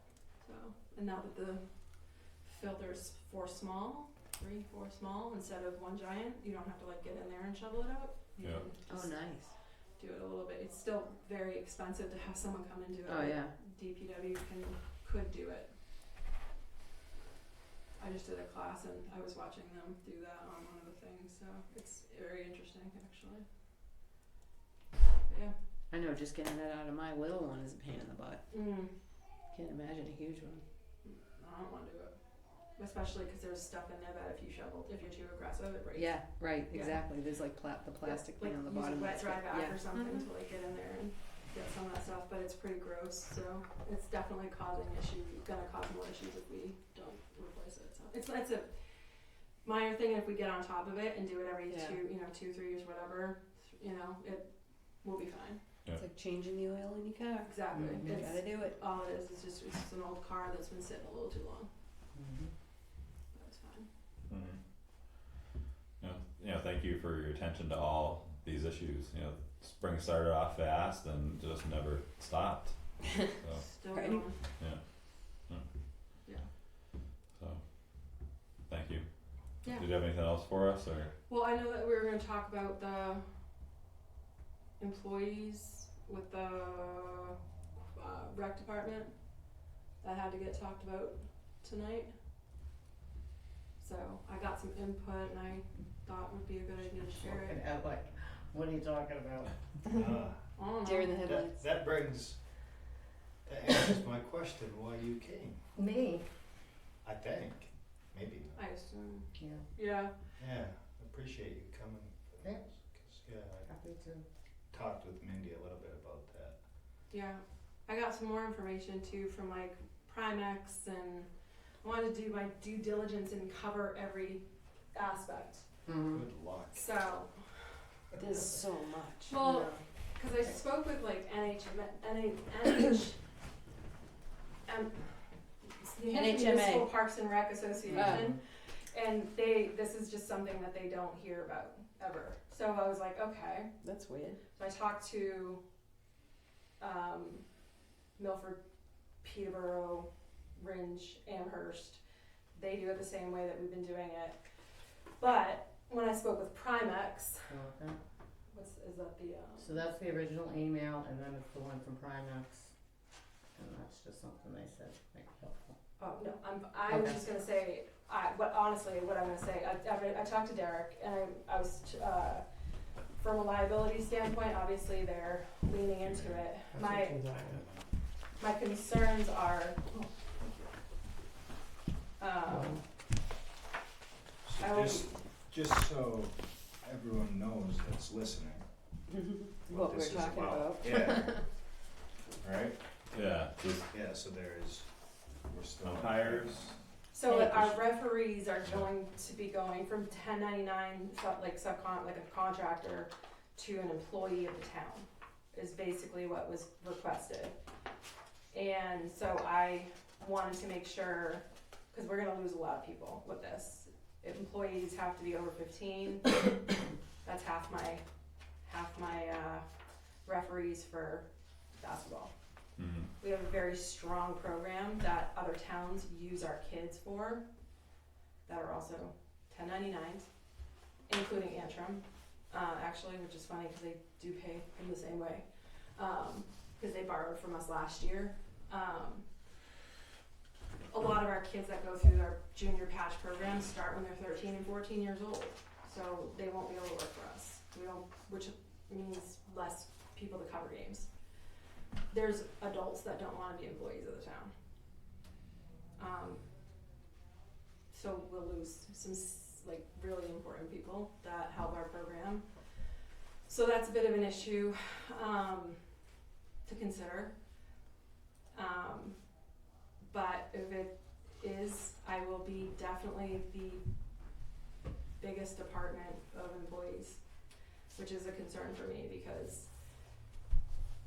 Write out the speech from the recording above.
So, and now that the filter's four small, three, four small instead of one giant, you don't have to like get in there and shovel it out. You Yeah. can Oh, just nice. do it a little bit. It's still very expensive to have someone come and do it. Oh, yeah. DPW can could do it. I just did a class and I was watching them do that on one of the things, so it's very interesting actually. But yeah. I know. Just getting that out of my little one is a pain in the butt. Mm. Can't imagine a huge one. I don't want to do it. Especially because there's stuff in there that if you shovel, if you're too aggressive, it breaks. Yeah. Right. Yeah. Exactly. There's like pla- the plastic like, thing on the use bottom. a wet that's dry got- back yeah. or something Mhm. to like get in there and get some of that stuff, but it's pretty gross. So it's definitely causing issue, gonna cause more issues if we don't replace it. So it's it's a minor thing. If we get on top of it and do it every Yeah. two, you know, two three years, whatever, you know, it will be fine. It's like changing the oil in your car. Exactly. Mhm. You It's gotta do Mm-hmm. it. all it is. It's just it's just an old car that's been sitting a little too long. That's fine. Mhm. Mm-hmm. Yeah, you know, thank you for your attention to all these issues. You know, spring started off fast and just never stopped. So, Still Right. going. so thank you. Yeah. Did you have anything else for us, or Well, I know that we were gonna talk about the employees with the uh, rec department. That had to get talked about tonight. So I got some input and I thought would be a good idea to share it. And I'm like, what are you talking about? Uh, I don't know. Deer in the That, headlights. that brings, that answers my question, why you came, Me? I think, maybe not. I assume. Yeah, Yeah. Yeah, appreciate you coming for Yeah. this, 'cause, yeah, happy to. I talked with Mindy a little bit about that. Yeah, I got some more information too from like Primex, and I wanted to do my due diligence and cover every aspect. Mm-hmm. Good luck. So, There's so much. Well, uh, because I spoke with like NH, NH, NH, um, New Hampshire NHMA. Municipal Parks and Rec Association, and they this is just something that they don't hear about ever. So I was like, okay. that's weird. So I talked to um, Milford, Peterborough, Ringe, Amherst. They do it the same way that we've been doing it. But when I spoke with Primex, Okay. what's, is that the, um, So that's the original email, and then it's the one from Primex, and that's just something they said, like, helpful. oh, no, I'm, I was Okay. just gonna say, I, but honestly, what I'm gonna say, I, I, re- I talked to Derek and I, I was, uh, from a liability standpoint, obviously they're leaning into it. My, my concerns are, um, I So will- just, just so everyone knows that's listening, what what we're uh, this is about. talking about. Yeah. Right, yeah, just yeah, so there is, we're still. umpires. So Yeah. our referees are going to be going from ten ninety nine, like subcon, like a contractor, to an employee of the town, is basically what was requested. And so I wanted to make sure, cause we're gonna lose a lot of people with this. Employees have to be over fifteen, that's half my, half my, uh, referees for basketball. Mm-hmm. We have a very strong program that other towns use our kids for that are also 1099s, including Antrim, uh, actually, which is funny because they do pay in the same way because they borrowed from us last year. Um, a lot of our kids that go through our junior patch program start when they're 13 and 14 years old, so they won't be able to work for us. We don't, which means less people to cover games there's adults that don't want to be employees of the town. Um, so we'll lose some s- like really important people that help our program. So that's a bit of an issue um, to consider. Um, but if it is, I will be definitely the biggest department of employees, which is a concern for me because